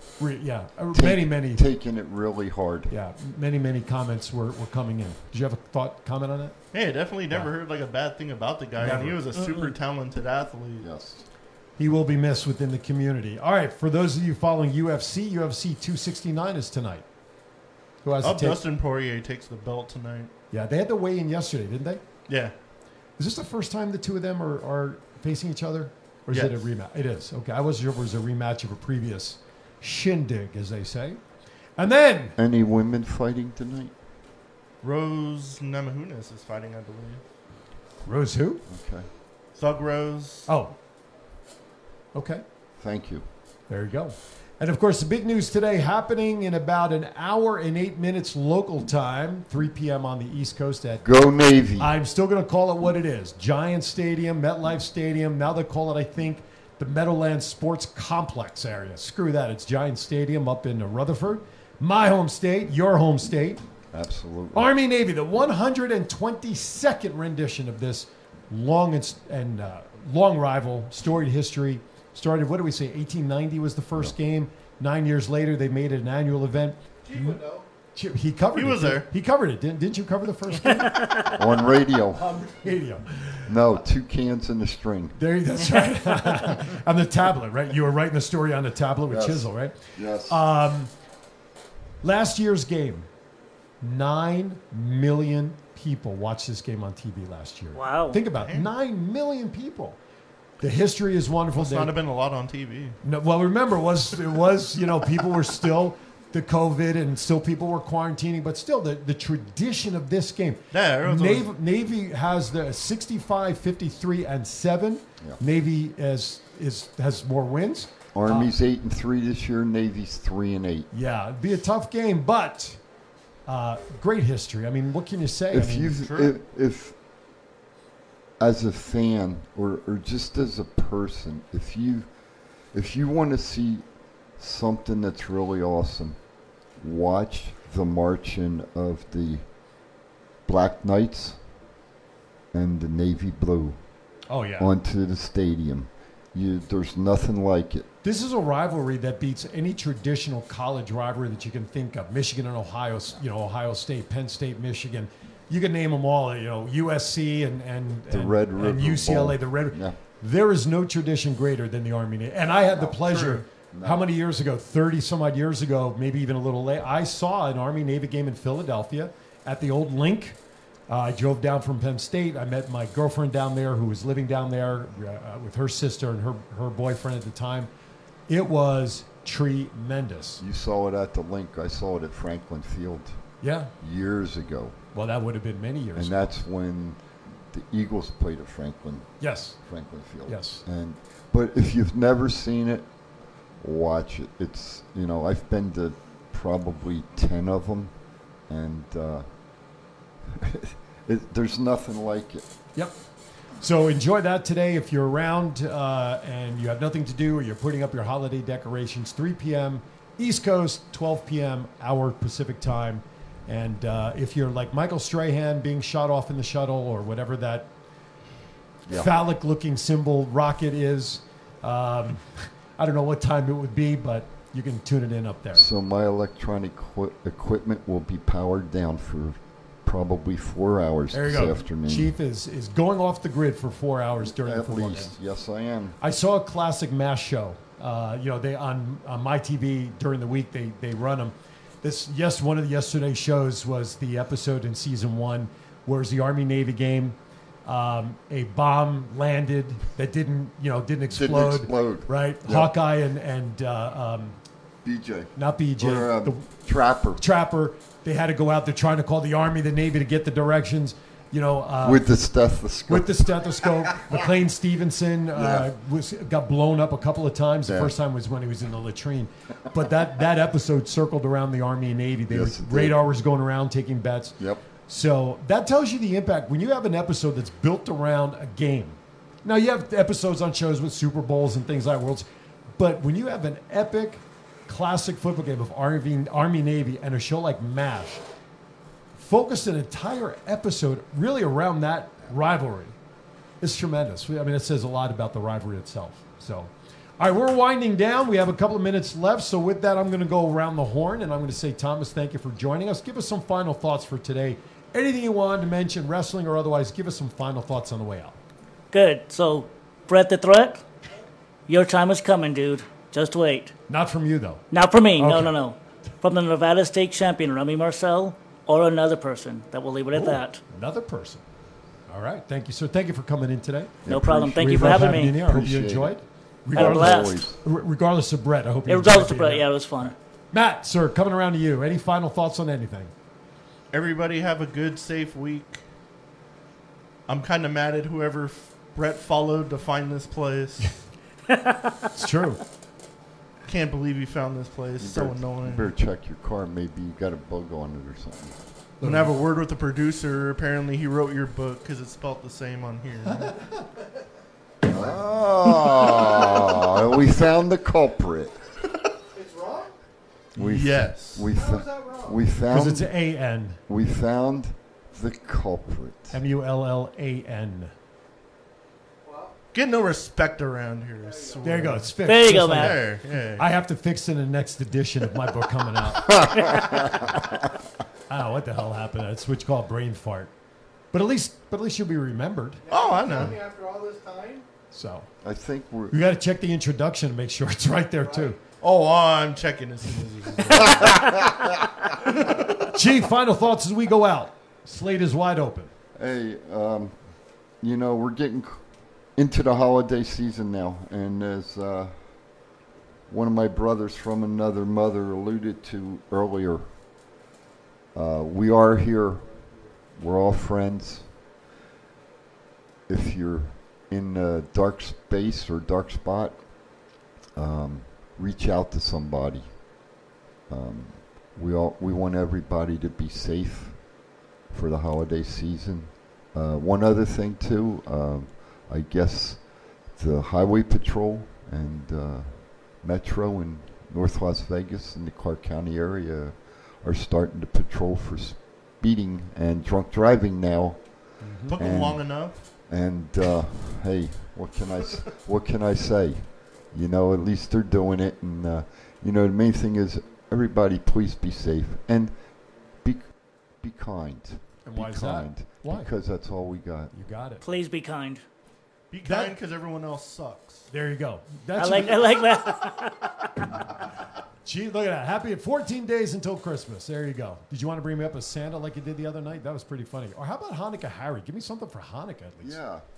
Re- yeah, uh, many, many- Taking it really hard. Yeah, many, many comments were, were coming in. Did you have a thought, comment on that? Hey, definitely never heard like a bad thing about the guy, and Never. he was a super talented athlete. Yes. He will be missed within the community. All right, for those of you following UFC, UFC 269 is tonight. Who has Up to take- Oh, Dustin Poirier takes the belt tonight. Yeah, they had the weigh in yesterday, didn't they? Yeah. Is this the first time the two of them are, are facing each other? Or is it a Yes. rematch? It is. Okay. I wasn't sure if it was a rematch of a previous shindig, as they say. And then Any women fighting tonight? Rose Namahunas is fighting, I believe. Rose who? Okay. Thug Rose. Oh. Okay. Thank you. There you go. And of course, the big news today happening in about an hour and eight minutes local time, 3 p.m. on the East Coast at Go Navy. I'm still going to call it what it is Giant Stadium, MetLife Stadium. Now they call it, I think, the Meadowlands Sports Complex area. Screw that. It's Giant Stadium up in Rutherford. My home state, your home state. Absolutely. Army Navy, the 122nd rendition of this long and, and uh, long rival storied history. Started, what do we say, 1890 was the first game. Nine years later, they made it an annual event. Chip- He covered He it. was didn't- there. He covered it. Didn't, didn't you cover the first game? On radio. On radio. No, two cans and a string. Um, There, you- that's right. on the tablet, right? You were writing the story on the tablet with Yes. chisel, right? Yes. Um, last year's game, nine million people watched this game on TV last year. Wow. Think about it, Damn. nine million people. The history is wonderful. Must They- not have been a lot on TV. no, well, remember, it was it was you know people were still the COVID and still people were quarantining, but still the, the tradition of this game. Yeah, everyone's Navy, Navy has the 65, 53, and seven. Yeah. Navy is is has more wins. Uh, Army's eight and three this year. Navy's three and eight. Yeah, it'd be a tough game, but uh, great history. I mean, what can you say? I if mean, you if, if as a fan or, or just as a person if you if you want to see something that's really awesome watch the marching of the black knights and the navy blue Oh, yeah. onto the stadium you there's nothing like it This is a rivalry that beats any traditional college rivalry that you can think of. Michigan and Ohio, you know, Ohio State, Penn State, Michigan. You can name them all. You know, USC and and The and, Red River and UCLA. Bowl. The Red. Yeah. There is no tradition greater than the Army Navy. And I had the pleasure. How many years ago? Thirty some odd years ago, maybe even a little late. I saw an Army Navy game in Philadelphia at the old link. Uh, I drove down from Penn State. I met my girlfriend down there who was living down there uh, with her sister and her, her boyfriend at the time. It was tremendous. You saw it at the link. I saw it at Franklin Field. Yeah. Years ago. Well, that would have been many years And ago. that's when the Eagles played at Franklin. Yes. Franklin Field. Yes. And but if you've never seen it, watch it. It's you know I've been to probably ten of them, and uh, it, there's nothing like it. Yep. So enjoy that today if you're around uh, and you have nothing to do or you're putting up your holiday decorations. 3 p.m. East Coast, 12 p.m. our Pacific time. And uh, if you're like Michael Strahan being shot off in the shuttle or whatever that Yeah. phallic looking symbol rocket is, um, I don't know what time it would be, but you can tune it in up there. So my electronic qu- equipment will be powered down for probably four hours There you this go. afternoon. Chief is, is going off the grid for four hours during the At football game. least, yes, I am. I saw a classic mass show. Uh, you know, they on, on my TV during the week they they run them. This yes, one of the yesterday's shows was the episode in season one where it's the Army Navy game. Um, a bomb landed that didn't you know didn't explode. explode. Right, Yeah. Hawkeye and and uh, um, BJ, not BJ, Or, um, the Trapper. Trapper. They had to go out there trying to call the Army, the Navy to get the directions. You know, uh, with the stethoscope. with the stethoscope. McLean Stevenson uh, was, got blown up a couple of times. The Yeah. first time was when he was in the latrine. But that, that episode circled around the Army and Navy. They Yes, were, it did. radar was going around taking bets. Yep. So that tells you the impact when you have an episode that's built around a game. Now you have episodes on shows with Super Bowls and things like worlds, but when you have an epic, classic football game of Army Army Navy and a show like Mash, focus an entire episode really around that rivalry. It's tremendous. I mean, it says a lot about the rivalry itself. So, all right, we're winding down. We have a couple of minutes left. So, with that, I'm going to go around the horn and I'm going to say, Thomas, thank you for joining us. Give us some final thoughts for today. Anything you wanted to mention, wrestling or otherwise, give us some final thoughts on the way out. Good. So, Brett the Threat, your time is coming, dude. Just wait. Not from you, though. Not from me. No, Okay. no, no. From the Nevada State Champion, Remy Marcel, or another person. That we'll leave it at Ooh, that. Another person. All right. Thank you, sir. Thank you for coming in today. No Yeah, problem. appreciate Thank you it. for having me. you in here. I hope you Appreciate it. enjoyed. Had a blast. Regardless, re- regardless of Brett, I hope you It was enjoyed all to being Brett. here. Yeah, it was fun. Matt, sir, coming around to you. Any final thoughts on anything? Everybody have a good, safe week. I'm kind of mad at whoever f- Brett followed to find this place. it's true. Can't believe he found this place. You so better- You annoying. better check your car. Maybe you got a bug on it or something. I'm gonna have a word with the producer. Apparently, he wrote your book because it's spelled the same on here. Oh, we found the culprit. It's wrong. We f- Yes. we How f- is that wrong? we 'Cause found it's A N. We found the culprit. M U L L A N. Get no respect around here. I swear. There you go. It's fixed. Just Just like- like There, that. yeah. I have to fix it in the next edition of my book coming out. oh, what the hell happened? That's what you call a brain fart. But at least, but at least you'll be remembered. Oh, I know. After all this time, So I think we're. you got to check the introduction to make sure it's right there too. Oh, I'm checking as soon as you. Chief, final thoughts as we go out. Slate is wide open. Hey, um, you know we're getting c- into the holiday season now, and as uh, one of my brothers from another mother alluded to earlier, uh, we are here. We're all friends. If you're in a dark space or dark spot, um, reach out to somebody. Um, we all we want everybody to be safe for the holiday season. Uh, one other thing too, um, I guess the Highway Patrol and uh, Metro in North Las Vegas and the Clark County area are starting to patrol for speeding and drunk driving now. Took 'em And- long enough. And uh, hey, what can I s- what can I say? You know, at least they're doing it, and uh, you know the main thing is everybody, please be safe and be be kind. And be why is that? kind. Why? Because that's all we got. You got it. Please be kind. Be kind because everyone else sucks. There you go. I like. I like that. Gee, look at that. Happy 14 days until Christmas. There you go. Did you want to bring me up a Santa like you did the other night? That was pretty funny. Or how about Hanukkah Harry? Give me something for Hanukkah at least. Yeah.